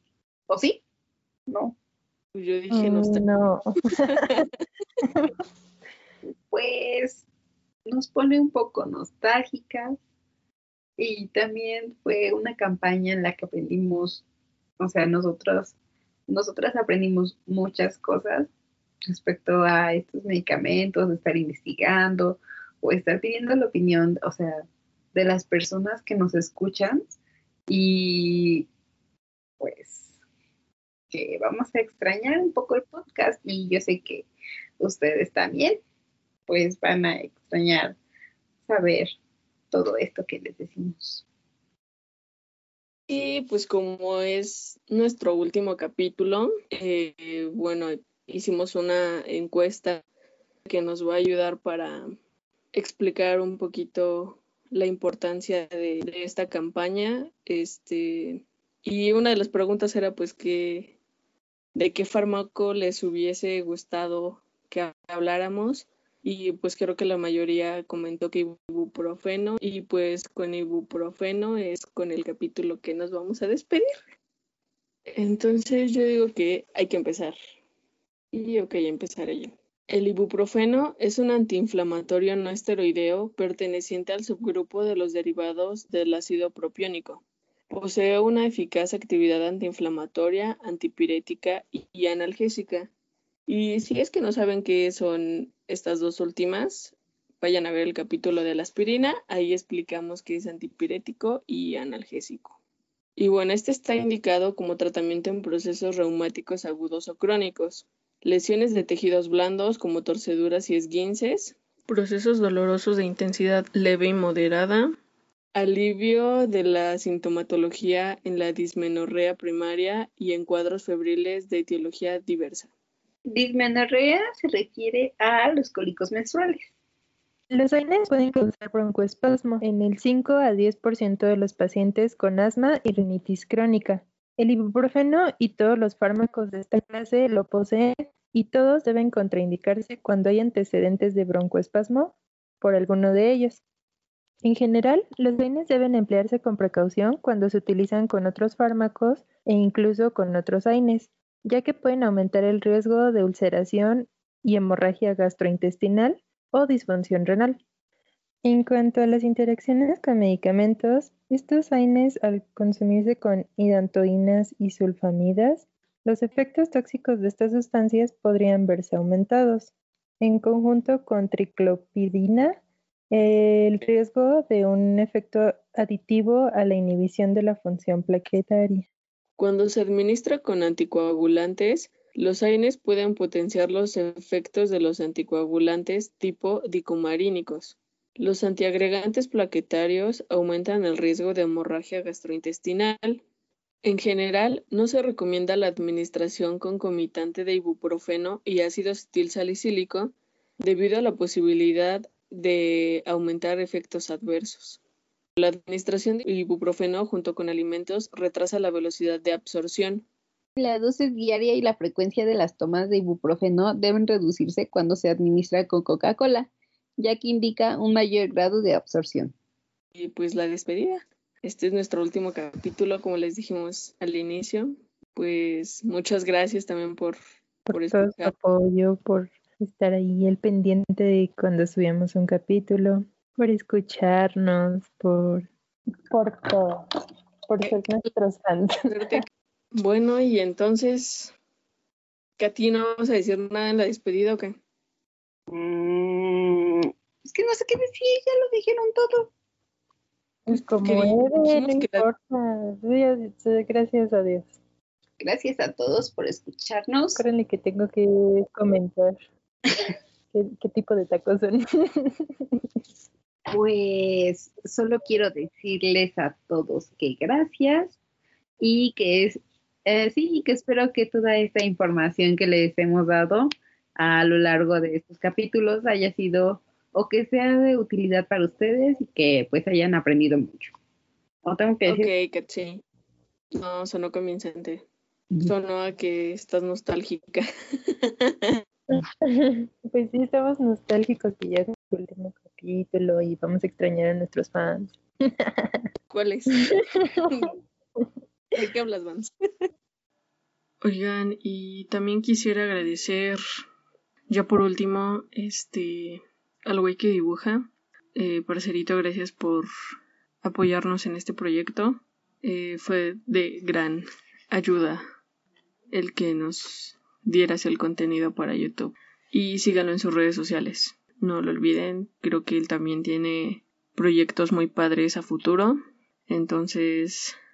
¿O sí? No. Yo dije, Mm, no está. No, Pues nos pone un poco nostálgicas. Y también fue una campaña en la que aprendimos, o sea, nosotros, nosotras aprendimos muchas cosas respecto a estos medicamentos, estar investigando o estar pidiendo la opinión, o sea, de las personas que nos escuchan y pues que vamos a extrañar un poco el podcast y yo sé que ustedes también pues van a extrañar saber todo esto que les decimos. Y pues como es nuestro último capítulo, eh, bueno, hicimos una encuesta que nos va a ayudar para explicar un poquito la importancia de, de esta campaña. Este, y una de las preguntas era pues que de qué fármaco les hubiese gustado que habláramos. Y pues creo que la mayoría comentó que ibuprofeno y pues con ibuprofeno es con el capítulo que nos vamos a despedir. Entonces yo digo que hay que empezar. Y ok, empezaré yo. El ibuprofeno es un antiinflamatorio no esteroideo perteneciente al subgrupo de los derivados del ácido propiónico. Posee una eficaz actividad antiinflamatoria, antipirética y, analgésica. Y si es que no saben qué son estas dos últimas, vayan a ver el capítulo de la aspirina, ahí explicamos qué es antipirético y analgésico. Y bueno, este está indicado como tratamiento en procesos reumáticos agudos o crónicos, lesiones de tejidos blandos como torceduras y esguinces, procesos dolorosos de intensidad leve y moderada, alivio de la sintomatología en la dismenorrea primaria y en cuadros febriles de etiología diversa. Dismenorrea se refiere a los cólicos menstruales. Los AINES pueden causar broncoespasmo en el 5 a 10% de los pacientes con asma y rinitis crónica. El ibuprofeno y todos los fármacos de esta clase lo poseen y todos deben contraindicarse cuando hay antecedentes de broncoespasmo por alguno de ellos. En general, los AINES deben emplearse con precaución cuando se utilizan con otros fármacos e incluso con otros AINES, ya que pueden aumentar el riesgo de ulceración y hemorragia gastrointestinal o disfunción renal. En cuanto a las interacciones con medicamentos, estos AINES al consumirse con hidantoínas y sulfamidas Los efectos tóxicos de estas sustancias podrían verse aumentados. En conjunto con triclopidina, el riesgo de un efecto aditivo a la inhibición de la función plaquetaria. Cuando se administra con anticoagulantes, los AINES pueden potenciar los efectos de los anticoagulantes tipo dicumarínicos. Los antiagregantes plaquetarios aumentan el riesgo de hemorragia gastrointestinal. En general, no se recomienda la administración concomitante de ibuprofeno y ácido acetil salicílico debido a la posibilidad de aumentar efectos adversos. La administración de ibuprofeno junto con alimentos retrasa la velocidad de absorción. La dosis diaria y la frecuencia de las tomas de ibuprofeno deben reducirse cuando se administra con Coca-Cola, ya que indica un mayor grado de absorción. Y pues la despedida. Este es nuestro último capítulo, como les dijimos al inicio. Pues muchas gracias también por, por, por todo su apoyo, por estar ahí el pendiente de cuando subíamos un capítulo, por escucharnos, por, por todo, por ser nuestros fans. Bueno, y entonces, ¿que a ti no vamos a decir nada en la despedida o qué? Mm, es que no sé qué decir, ya lo dijeron todo. Pues como eres, no importa. Gracias a Dios. Gracias a todos por escucharnos. Créanle que tengo que comentar ¿Qué, tipo de tacos son? Pues solo quiero decirles a todos que gracias y que es, eh, sí, que espero que toda esta información que les hemos dado a lo largo de estos capítulos haya sido o que sea de utilidad para ustedes y que pues hayan aprendido mucho. ¿O tengo que decir? Ok, sí. No, sonó convincente. Sonó a que estás nostálgica. Pues sí, estamos nostálgicos y ya es el último capítulo y vamos a extrañar a nuestros fans. ¿Cuáles? ¿De qué hablas, Vans? Oigan, y también quisiera agradecer, ya por último, este, al güey que dibuja. Eh, parcerito, gracias por apoyarnos en este proyecto. Eh, fue de gran ayuda el que nos dieras el contenido para YouTube. Y síganlo en sus redes sociales. No lo olviden, creo que él también tiene proyectos muy padres a futuro. Entonces,